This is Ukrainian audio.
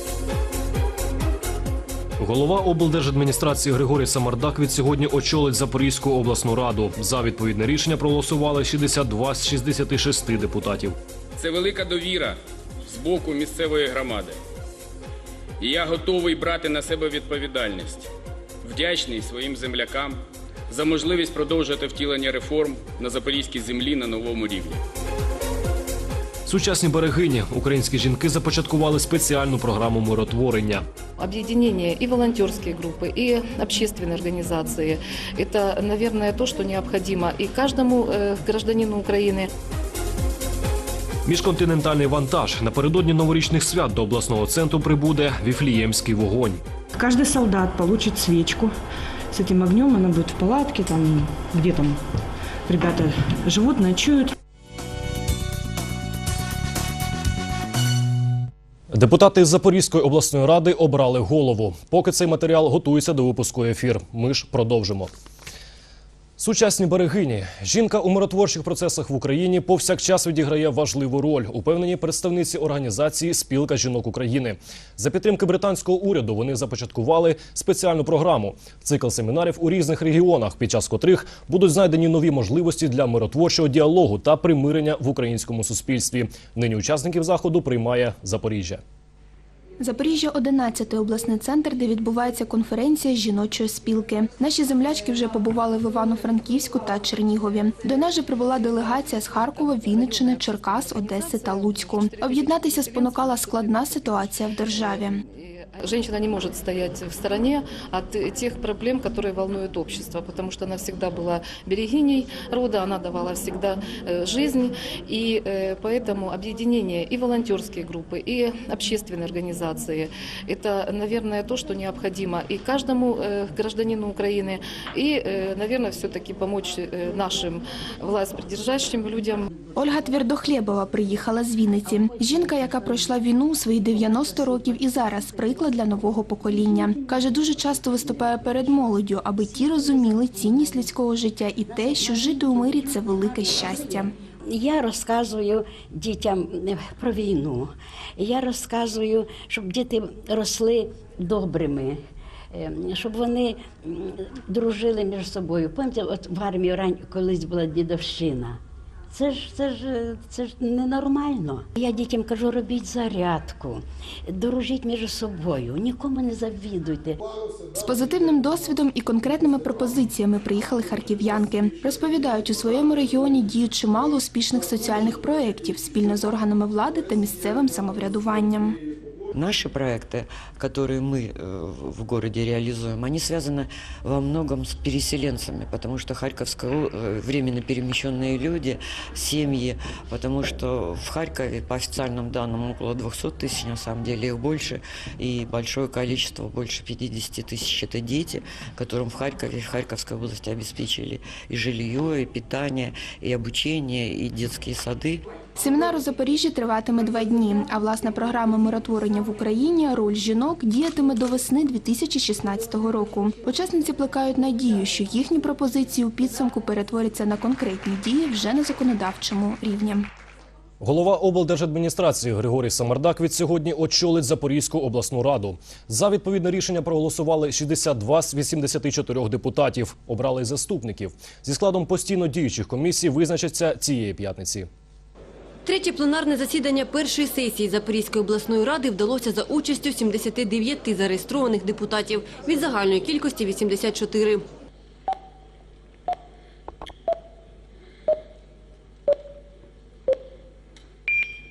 Голова облдержадміністрації Григорій Самардак від сьогодні очолить Запорізьку обласну раду. За відповідне рішення проголосували 62 з 66 депутатів. Це велика довіра з боку місцевої громади. І я готовий брати на себе відповідальність, вдячний своїм землякам за можливість продовжити втілення реформ на запорізькій землі на новому рівні. Сучасні берегині українські жінки започаткували спеціальну програму миротворення. Объединение і волонтерські групи, і общественні організації – это, наверное, то, що необхідно, і кожному е, гражданину України. Міжконтинентальний вантаж напередодні новорічних свят до обласного центру прибуде Віфліємський вогонь. Каждый солдат получит свечку с этим огнем, она будет в палатке, там, где там ребята живут, ночуют. Депутати Запорізької обласної ради обрали голову. Поки цей матеріал готується до випуску ефір. Ми ж продовжимо. Сучасні берегині. Жінка у миротворчих процесах в Україні повсякчас відіграє важливу роль, упевнені представниці організації Спілка жінок України. За підтримки британського уряду вони започаткували спеціальну програму цикл семінарів у різних регіонах, під час котрих будуть знайдені нові можливості для миротворчого діалогу та примирення в українському суспільстві. Нині учасників заходу приймає Запоріжжя. Запоріжжя 11 обласний центр, де відбувається конференція жіночої спілки. Наші землячки вже побували в Івано-Франківську та Чернігові. До нас же прибула делегація з Харкова, Вінниччини, Черкас, Одеси та Луцьку. Об'єднатися спонукала складна ситуація в державі. Женщина не может стоять в стороне от тех проблем, которые волнуют общество, потому что она всегда была берегиней рода, она давала всегда э, жизнь, и э, поэтому объединение и волонтерские группы, и общественные организации – это, наверное, то, что необходимо и каждому э, гражданину Украины, и, наверное, все-таки помочь нашим власть придержащим людям. Ольга Твердохлебова приїхала з Вінниці. Жінка, яка пройшла війну у свої 90 років і зараз приклад для нового покоління. Каже, дуже часто виступає перед молоддю, аби ті розуміли цінність людського життя і те, що жити у мирі це велике щастя. Я розказую дітям е, про війну. Я розказую, щоб діти росли добрими, е, щоб вони дружили між собою. Пам'ятаєте, от в армії рань колись була дідовщина. Це ж це ж це ж ненормально. Я дітям кажу, робіть зарядку, дорожіть між собою, нікому не завідуйте. З позитивним досвідом і конкретними пропозиціями приїхали харків'янки. Розповідають, у своєму регіоні діють чимало успішних соціальних проєктів спільно з органами влади та місцевим самоврядуванням. Наши проекты, которые мы э, в городе реализуем, они связаны во многом с переселенцами, потому что харьковская э, временно перемещенные люди, семьи, потому что в Харькове по официальным данным около 200 тысяч, на самом деле их больше, и большое количество, больше 50 тысяч, это дети, которым в Харькове, в Харьковской области обеспечили и жилье, и питание, и обучение, и детские сады. Семінар у Запоріжжі триватиме два дні. А власна програма миротворення в Україні роль жінок діятиме до весни 2016 року. Учасниці плекають надію, що їхні пропозиції у підсумку перетворяться на конкретні дії вже на законодавчому рівні. Голова облдержадміністрації Григорій Самардак від сьогодні очолить Запорізьку обласну раду. За відповідне рішення проголосували 62 з 84 депутатів. Обрали заступників. Зі складом постійно діючих комісій визначаться цієї п'ятниці. Третє пленарне засідання першої сесії Запорізької обласної ради вдалося за участю 79 зареєстрованих депутатів від загальної кількості 84.